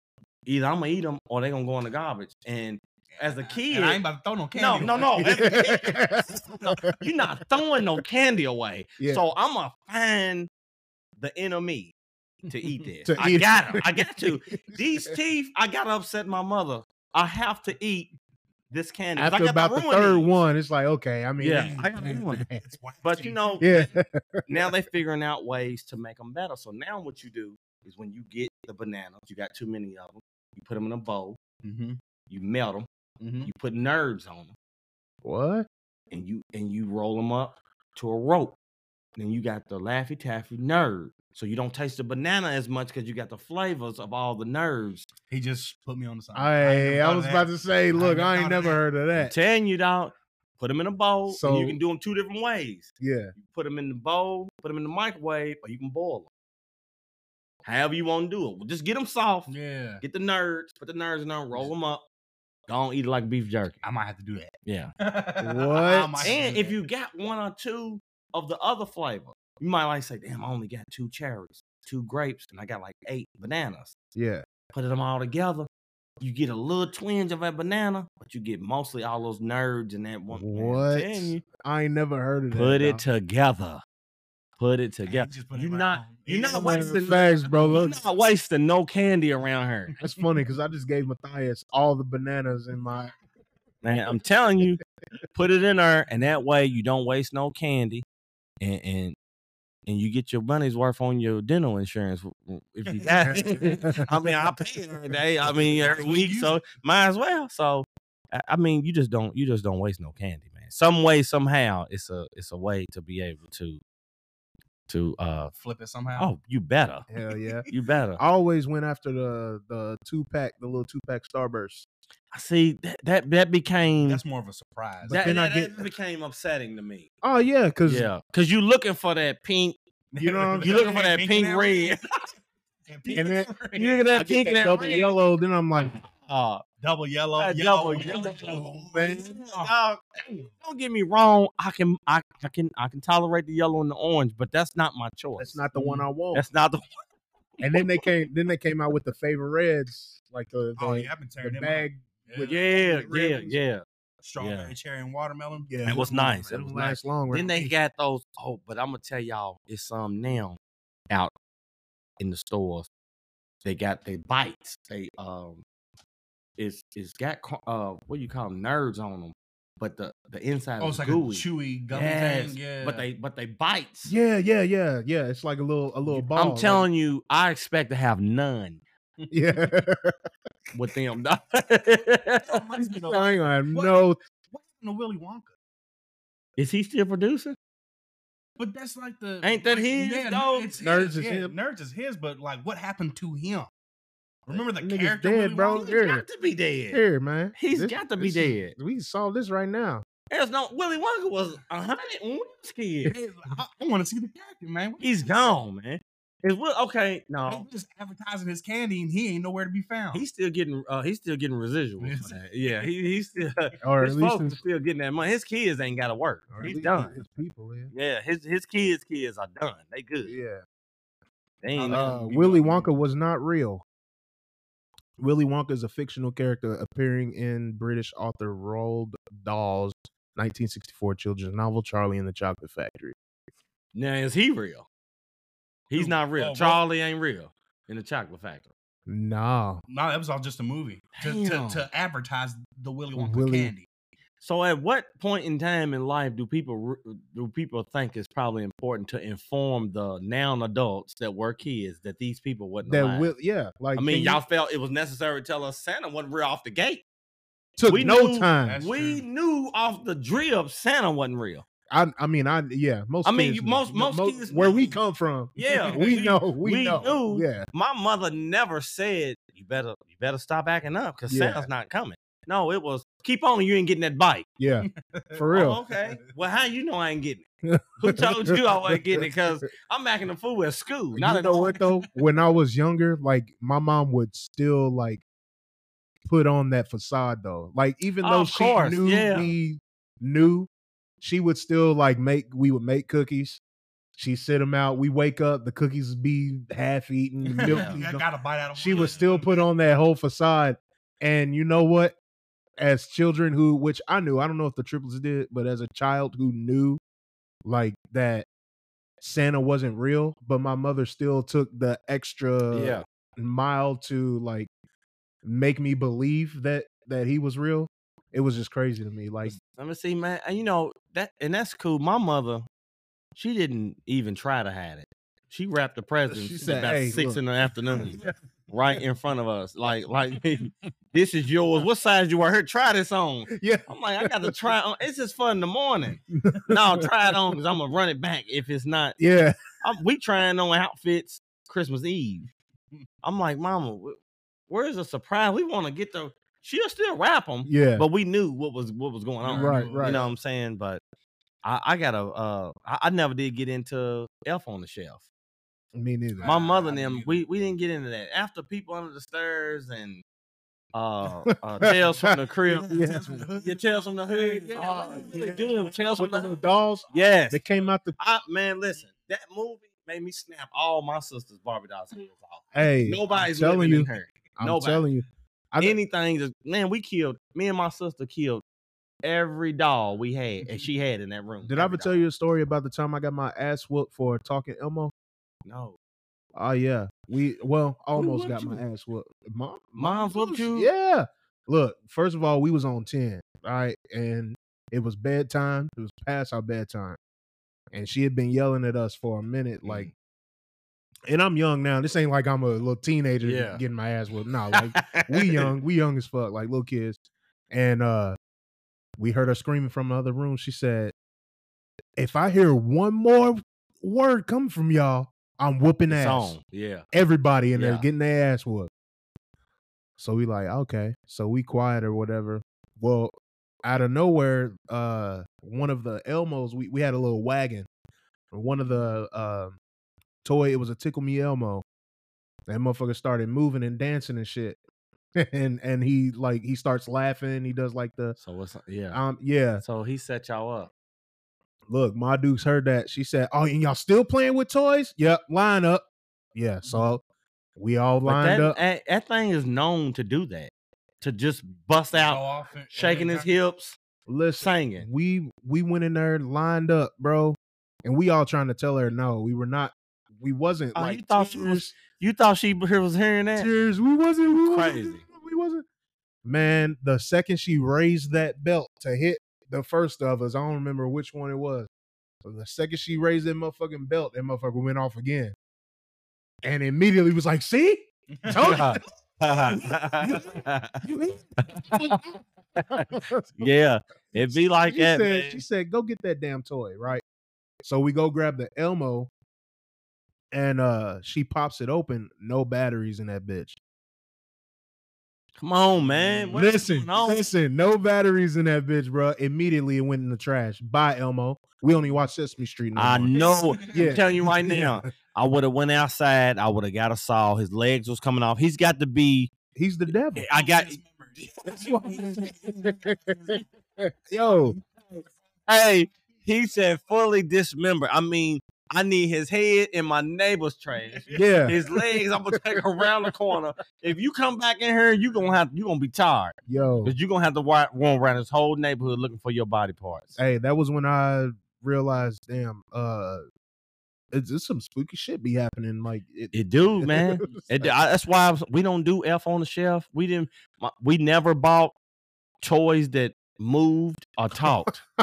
either I'm gonna eat them or they gonna go in the garbage. And as a kid, and I ain't about to throw no no, candy. no, no, as a kid, no, you're not throwing no candy away. Yeah. So I'm gonna find the enemy to eat this. To I eat it. got to I got to. These teeth, I gotta upset my mother. I have to eat this candy. 'cause I got After to about the ruin third these. one, it's like okay. I mean, Yeah, I got one. It's wacky. But you know, yeah. now they're figuring out ways to make them better. So now what you do is when you get the bananas, you got too many of them, you put them in a bowl, Mhm, you melt Mm-hmm. them, mhm. you put nerves on them, What? and you and you roll them up to a rope. Then you got the Laffy Taffy nerve. So you don't taste the banana as much because you got the flavors of all the nerves. he just put me on the side. I I was about to say, look, I ain't thought of never that. heard of I'm that. telling you, dog, put them in a bowl. and you So- can do them two different ways. Yeah. You put them in the bowl, put them in the microwave, or you can boil them. However you want to do it. Well, just get them soft. Yeah, Get the nerds, put the nerds in there, roll them up. Don't eat it like beef jerky. I might have to do that. Yeah. I might have to And do if that. you got one or two of the other flavor, you might like say, damn, I only got two cherries, two grapes, and I got like eight bananas. Yeah. Put them all together. You get a little twinge of that banana, but you get mostly all those nerds and that one. man, I'm What? telling you. I ain't never heard of that. Put it dog. together. Put it Man, he together. just put it You're right not- on. you're He not just put it Matter of right wasting- on. facts, bro. You're Look, not wasting no candy around here. that's funny because I just gave Matthias all the bananas in my. Man, I'm telling you, put it in there, and that way you don't waste no candy, and and and you get your money's worth on your dental insurance w- w- if you got it. I mean, I pay every day. I mean, every week, so might as well. So, I- I mean, you just don't you just don't waste no candy, man. Some way, somehow, it's a it's a way to be able to to uh Flip it somehow. oh, you better, Hell yeah. you better. I always went after the the two pack, the little two pack Starburst. I see that that that became that's more of a surprise. Oh, mm. But then I get- became upsetting to me. Oh yeah, because Yeah, because you looking for that pink you know what I'm You looking for that pink red. And And then- red. You look at I that get pink and that that double red. yellow. Then I'm like, Uh, double yellow, that yellow, double yellow, yellow. yellow, man. Oh, Dog, don't get me wrong. I can, I, I can, I can tolerate the yellow and the orange, but that's not my choice. that's not the one I want. Mm-hmm. That's not the. and then they came. Then they came out with the favorite reds, like the, the, oh, yeah, I've been the tearing them up. bag. Yeah. Yeah, the red yeah, ones. yeah. Strawberry, Yeah. cherry, and watermelon. Yeah, That was nice. It That was don't nice. last long. Then Right? they got those. Oh, but I'm gonna tell y'all, it's some now out in the stores. They got they bites. They um, it's it's got ca- uh, what do you call them? nerves on them, but the the inside Oh, is it's like gooey. a chewy gummy Yes, thing. Yeah, but they but they bites. yeah, yeah, yeah, yeah. It's like a little a little ball. I'm telling you, I expect to have none you. Yeah. with them. reminds me of- I ain't gonna have What? no. what happened to Willy Wonka? Is he still producing? But that's like the Ain't that like, his, Yeah, though? it's Nerds his, is yeah, him. Nerds is his, but like, what happened to him? Remember the Nigga's character, dead, Willy bro. Wonka? He's Here. got to be dead. Here, man. He's He's got to be dead. we solve this right now. There's no Willy Wonka was a hundred when we was kids. Hey, I, want to see the character, man. What- He's gone, man. Oh, Is Will okay? they No, just advertising his candy, and he ain't nowhere to be found. he's still getting uh, he's still getting residuals. Yes. for that. Yeah, he, he's still Or his at least, folks his, are still getting that money. His kids ain't got to work. or at He's least done. his people. Yeah. Yeah, his his kids kids are done. They good. Yeah. They ain't Uh, Uh, be Willy like- Wonka was not real. Willy Wonka is a fictional character appearing in British author Roald Dahl's 1964 children's novel Charlie and the Chocolate Factory. Now is he real? He's Who? not real. Oh, Walt- Charlie ain't real in the chocolate factory. Nah, no, that was all just a movie to, to, Damn. to advertise the Willy Wonka Willy- candy. So at what point in time in life do people re- do people think it's probably important to inform the now adults that were kids that these people wasn't that alive? will yeah like I mean, can you- y'all felt it was necessary to tell us Santa wasn't real off the gate. took we no knew- time That's we true. knew off the drip Santa wasn't real. I, I mean i yeah most I mean, kids you- knew. most- No, most mo- kids where we knew. come from Yeah, we know we, we know knew. yeah My mother never said you better you better stop acting up because Yeah. Santa's not coming. No, it was keep on. You ain't getting that bike. yeah for "Oh, real okay. Well, how you know I ain't getting it? Who told you I wasn't getting it? Because I'm acting a fool at school. Not you at know home. what though? When I was younger, like my mom would still like put on that facade though. Like even though Of she course, knew yeah. me knew, she would still like make we would make cookies. She sit them out. We wake up, the cookies would be half eaten. the milk Yeah, be I gone. gotta bite out of She would still put on that whole facade. And you know what? As children who, which I knew, I don't know if the triplets did, but as a child who knew like that Santa wasn't real, but my mother still took the uh, extra mile to like make me believe that that he was real. It was just crazy to me. Like Let me see, man. And you know that, and that's cool. My mother, she didn't even try to hide it. She wrapped the presents She she said, about "Hey, six look." in the afternoon, right in front of us. Like, like this is yours. What size you are? Here, try this on. yeah, I'm like, I got to try it on. It's just fun in the morning. no, try it on because I'm gonna run it back if it's not yeah, I'm, we trying on outfits Christmas Eve. I'm like, Mama, wh- where's the surprise? We want to get the. She'll still wrap them, yeah. Mm-hmm. but we knew what was what was going on. Right, You right. know what I'm saying? But I, I got a. Uh, I, I never did get into Elf on the Shelf. me neither. My Ah, mother I and them, did. we we didn't get into that. After people under the stairs and uh, uh tales from the crib. Yeah. Your tales from the hood. Yeah, Oh, what yeah. they do, tales With from the the little hood. dolls Yes. that came out the I man, listen, that movie made me snap all my sister's Barbie dolls' hands off. hey. Nobody's telling living in you, her. I'm nobody. telling you. I, Anything just man, we killed. Me and my sister killed every doll we had, and she had in that room. Did I ever every tell doll. you a story about the time I got my ass whooped for talking Elmo? No. Oh yeah, we well almost got whooped my ass whooped. Mom, Mom whooped you. Yeah. Look, first of all, we was on ten, all right, and it was bedtime. It was past our bedtime, and she had been yelling at us for a Mm. minute, like. And I'm young now. This ain't like I'm a little teenager Yeah. getting my ass whooped. No, like we young, we young as fuck, like little kids. And uh we heard her screaming from the other room. She said, If I hear one more word come from y'all, I'm whooping It's ass. on. Yeah. Everybody in there Yeah. getting their ass whooped. So we like, okay. So we quiet or whatever. Well, out of nowhere, uh one of the Elmos, we, we had a little wagon. One of the uh, toy, it was a tickle me Elmo. That motherfucker started moving and dancing and shit. and and he like he starts laughing. He does like the So what's yeah. um yeah. so he set y'all up. Look, my Dukes heard that. She said, Oh, and y'all still playing with toys? Yep, line up. Yeah, so we all Mm-hmm. But lined that, up. That, that thing is known to do that. To just bust out, shaking his hips, Listen, singing. we we went in there lined up, bro, and we all trying to tell her no, we were not, we wasn't Oh, you like thought she was- tears, You thought she was hearing that? tears, we wasn't, we wasn't, Crazy. we wasn't. Man, the second she raised that belt to hit the first of us, I don't remember which one it was. But the second she raised that motherfucking belt, that motherfucker went off again, and immediately was like, "See, told you." yeah, it'd be like she that. Said, man. She said, "Go get that damn toy, right?" So we go grab the Elmo, and uh she pops it open. No batteries in that bitch. Come on, man. What is listen, going on? listen, no batteries in that bitch, bro. Immediately, it went in the trash. Bye, Elmo. We only watch Sesame Street. No I more. know. Yeah. I'm telling you right now, I would have went outside. I would have got a saw. His legs was coming off. He's got to be. He's the devil. I got. Yo, Hey, he said fully dismembered. I mean, I need his head in my neighbor's trash. yeah, His legs, I'm gonna take around the corner. If you come back in here, you gonna have you gonna be tired. yo. Because you're gonna have to wa- roam around this whole neighborhood looking for your body parts. Hey, that was when I realized, damn, uh, it's, it's some spooky shit be happening. Like it, It do, man. It's It, like- I, that's why I was- we don't do F on the shelf. We didn't. My, we never bought toys that moved, or talked.